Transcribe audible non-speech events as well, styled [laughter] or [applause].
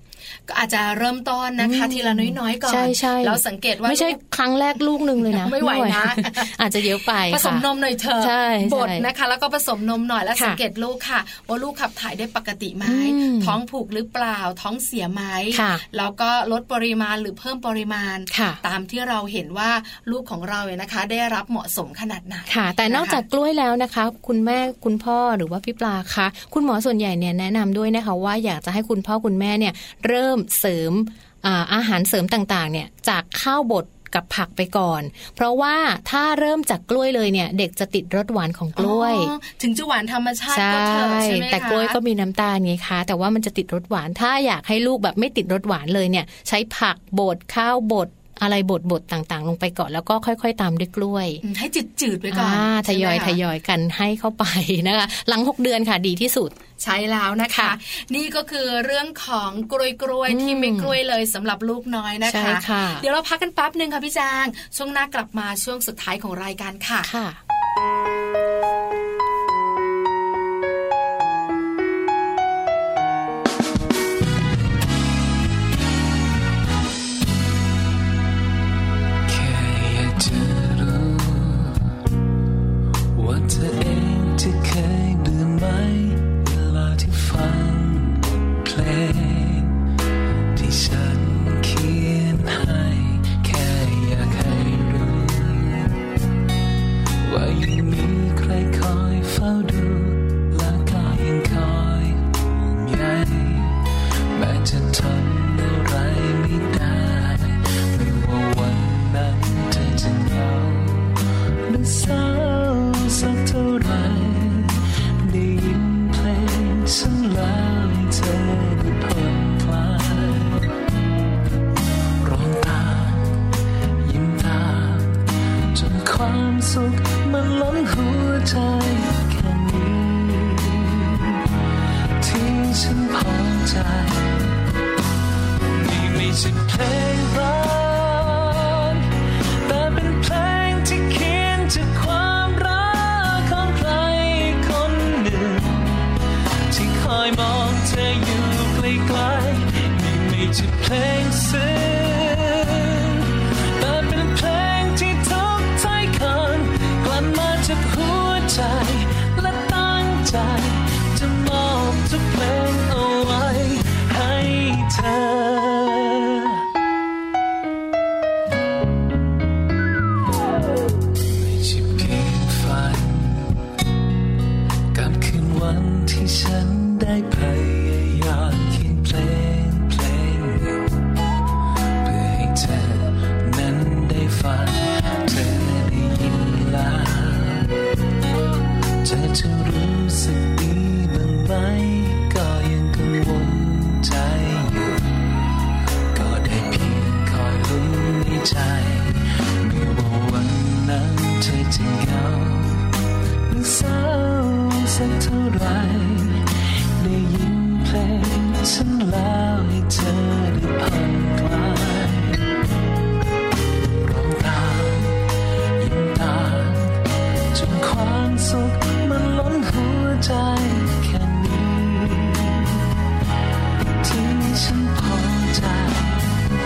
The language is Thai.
ก็อาจจะเริ่มต้นนะคะ ทีละน้อยๆก่อน ใช่ใช่ แล้วสังเกตว่า ไม่ใช่ครั้งแรกลูกหนึ่งเลยนะ ไม่ไหวนะ [laughs] อาจจะเยอะไป ลูกผ ค่ะ สมนมหน่อยเถอะ ใช่ใช่ บดนะคะ แล้วก็ผสมนมหน่อยแล้ว ค่ะ สังเกตลูกค่ะ ว่าลูกขับถ่ายได้ปกติไหม อืม ท้องผูกหรือเปล่า ท้องเสียไหม ค่ะ แล้วก็ลดปริมาณหรือเพิ่มปริมาณ ค่ะ ตามที่เราเห็นว่าลูกของเราเนี่ยนะคะ ได้รับเหมาะสมขนาดไหน ค่ะ แต่นอกจากกล้วยแล้วนะคะ คุณแม่คุณพ่อหรือว่าพี่ปลาคะคุณหมอส่วนใหญ่เนี่ยแนะนำด้วยนะคะ ว่าอยากจะให้คุณพ่อคุณแม่เนี่ยเริ่มเสริมอาอาหารเสริมต่างๆ เนี่ยจากข้าวบดกับผักไปก่อน เพราะว่าถ้าเริ่มจากกล้วยเลยเนี่ยเด็กจะติดรสหวานของกล้วย อ๋อถึงจะหวานธรรมชาติ ใช่ ก็เถอะใช่ไหมคะ แต่กล้วยก็มีน้ำตาลไงคะ แต่ว่ามันจะติดรสหวาน ถ้าอยากให้ลูกแบบไม่ติดรสหวานเลยเนี่ย ใช้ผักบดข้าวบดอะไรบดบดต่างๆ ลงไปก่อนแล้วก็ค่อย ๆ ตามด้วยกล้วย อืมให้จืดจืดๆไปก่อน อ่าท ใช่ไหยมอย คะ ทยอยกันให้เข้าไปนะคะ หลัง 6 เดือนค่ะดีที่สุด ใช้แล้วนะคะ ค่ะ นี่ก็คือเรื่องของกล้วยกล้วย อืม ที่ไม่กล้วยเลยสำหรับลูกน้อยนะ ใช่ คะ ค่ะ เดี๋ยวเราพักกันแป๊บหนึ่งค่ะพี่จางช่วงหน้ากลับมาช่วงสุดท้ายของรายการค่ะ ค่ะ แค่อยากจะรู้ ว่าเธอเองจะเคยดื่มไหมเวลาที่ฟังเพลง ที่ฉันเขียนให้ แค่อยากให้รู้ ว่ายังมีใครคอยเฝ้าดู และก็ยังคอยห่วงใย แม้จะทนอะไรไม่ได้ ไม่ว่าวันนั้นเธอจะเหงาหรือเศร้าสักเท่าไหรได้ยินเพลงฉันแล้วให้เธอได้ผ่อนคลายร้องตามยิ้มตามจนความสุขมันล้นหัวใจแค่นี้ ที่ฉันพอใจ นี่ไม่ใช่เพลงรักแต่เป็นเพลงที่เขียนจากความรักของใครคนหนึ่ง ที่คอยมองเธออยู่ไกลๆนี่ไม่ใช่เพลงซึ้งแต่เป็นเพลงที่ทุกท้ายคำกลั่นมาจากหัวใจ และตั้งใจ จะมอบทุกเพลงเอาไว้ให้เธอ เธอจะรู้สึกดีบ้างไหม ก็ยังกังวลใจอยู่ ก็ได้เพียงคอยลุ้นในใจ ไม่ว่าวันนั้นเธอจะเหงาหรือเศร้าสักเท่าไหรได้ยินเพลงฉันแล้วให้เธอได้ผ่อนคลายร้องตามยิ้มตาม จนความสุขมันล้นหัวใจแค่นี้ ที่ฉันพอใจ